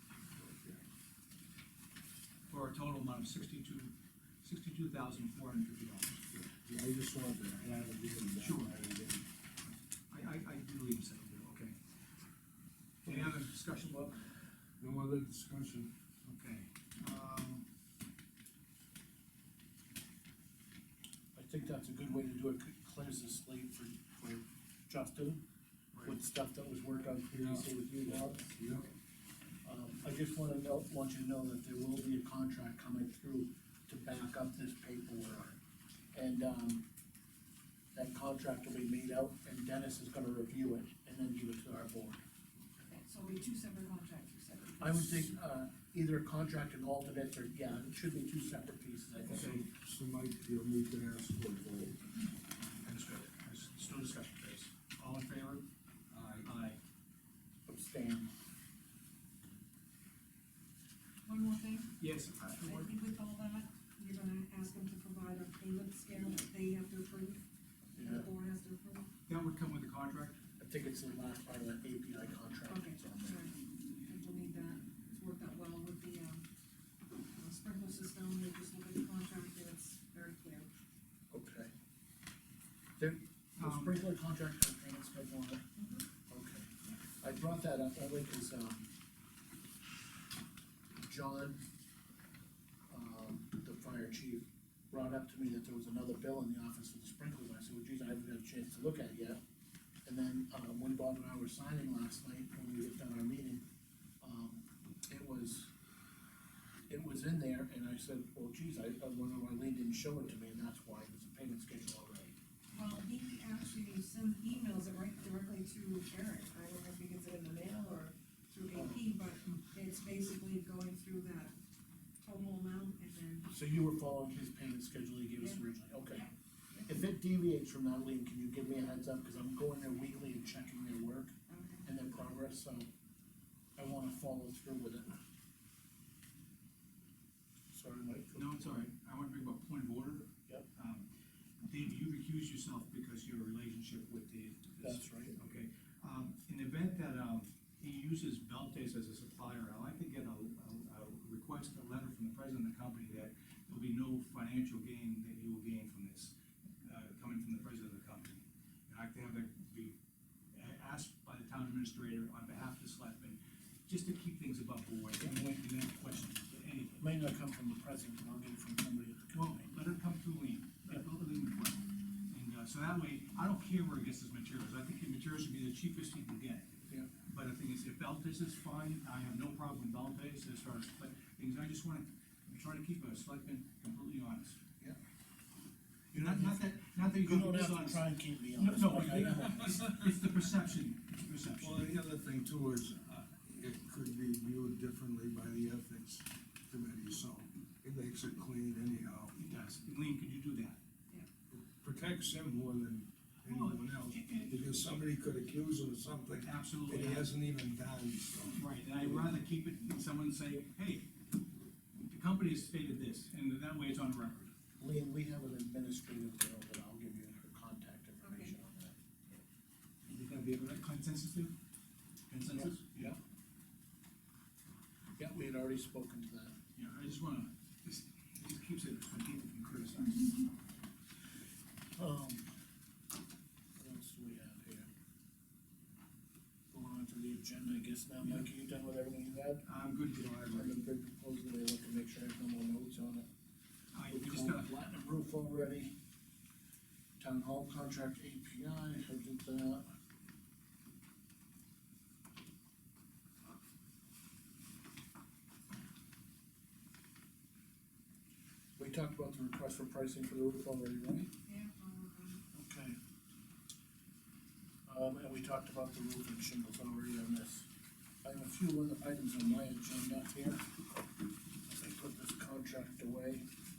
a total amount of sixty-two, sixty-two thousand four hundred fifty dollars. Yeah, I just wanted to add a bit of that. Sure. I didn't- I, I, I do leave some, okay. Any other discussion, Bob? No other discussion. Okay, um, I think that's a good way to do it, clears the slate for, for Justin, with stuff that was worked on previously with you, Bob. Yeah. Um, I just wanna know, want you to know that there will be a contract coming through to back up this paperwork. And, um, that contract will be made out, and Dennis is gonna review it, and then give it to our board. Okay, So we two separate contracts, you said. I would think, uh, either a contract and alternates, or, yeah, it should be two separate pieces, I So, think. so Mike, you'll need to ask for a vote. understood, there's still discussion, please. All in favor? Aye. Aye. Abstain. One more thing, Yes, uh, I aye. think with all that, you're gonna ask them to provide a payment scale that they have to approve, and Yeah, the board has to approve. that would come with the contract, I think it's the last part of that API contract. Okay, It's so on there. we'll need that, it's worked out well with the, um, uh, sprinkler system, we just look at the contract, and it's very clear. Okay. There, the Um, sprinkler contract has payment schedule on it? Okay. I brought that up only because, um, John, um, the fire chief, brought up to me that there was another bill in the office for the sprinklers. I said, well, geez, I haven't got a chance to look at it yet. And then, um, when Bob and I were signing last night, when we had done our meeting, um, it was, it was in there, and I said, well, geez, I, I wonder why Lee didn't show it to me, and that's why, there's a payment schedule already. Well, he actually sends emails it right directly to Eric, I don't know if he gets it in the mail or through AP, but it's basically going through that total amount and then So you were following his payment schedule he gave us originally, okay. If it deviates from that, Lee, can you give me a heads up, cause I'm going there weekly and checking their work Okay, and their progress, so I wanna follow through with it. Sorry, Mike. no, it's all right, I want to bring up a point of order. Yep. Um, Dave, you recuse yourself because your relationship with the. That's right. Okay, um, in the event that, um, he uses Beltes as a supplier, I'd like to get a, a, a request, a letter from the president of the company that there'll be no financial gain that you will gain from this, uh, coming from the president of the company. And I'd like to have that be a- asked by the town administrator on behalf of the selectmen, just to keep things above board, and we won't be any questions, anything. May not come from the president, but I'll get it from somebody at the Well, company. let it come through lean, let it go lean with it. And, uh, so that way, I don't care where he gets his materials, I think his materials should be the cheapest he can get. Yeah. But the thing is, if Beltes is fine, I have no problem with Beltes as far as, but things, I just wanna try to keep a selectman completely honest. Yeah. You're not, not that, not that You you're don't gonna be have to dishonest. try and keep me No, honest. no, like I am. it's, it's the perception, it's the perception. Well, the other thing too is, uh, it could be viewed differently by the ethics committee, so it makes it clean anyhow. It does, Lean, could you do that? Protects him more than anyone else, because somebody could accuse him of something that Absolutely. he hasn't even done, so. Right, and I'd rather keep it, than someone say, hey, the company has stated this, and that way it's on record. Lee, we have an administrative girl that I'll give you her contact information on that. Is it gonna be a consensus there? Consensus? Yeah. Yeah, we had already spoken to that. Yeah, I just wanna, this, this keeps it from people being criticized. Um, what else do we have here? Going on to the agenda, I guess now, Mike, are you done with everything you had? I'm good to go, I I'm gonna bring proposal, I look and make sure I have no more notes on it. I, We we just called gotta, Platinum roof already. Town hall contract API, I did that. We talked about the request for pricing for the roof already, right? yeah, I'll work on it. Okay. Um, and we talked about the roof and shingles already on this. I have a few other items on my agenda here. I think put this contract away.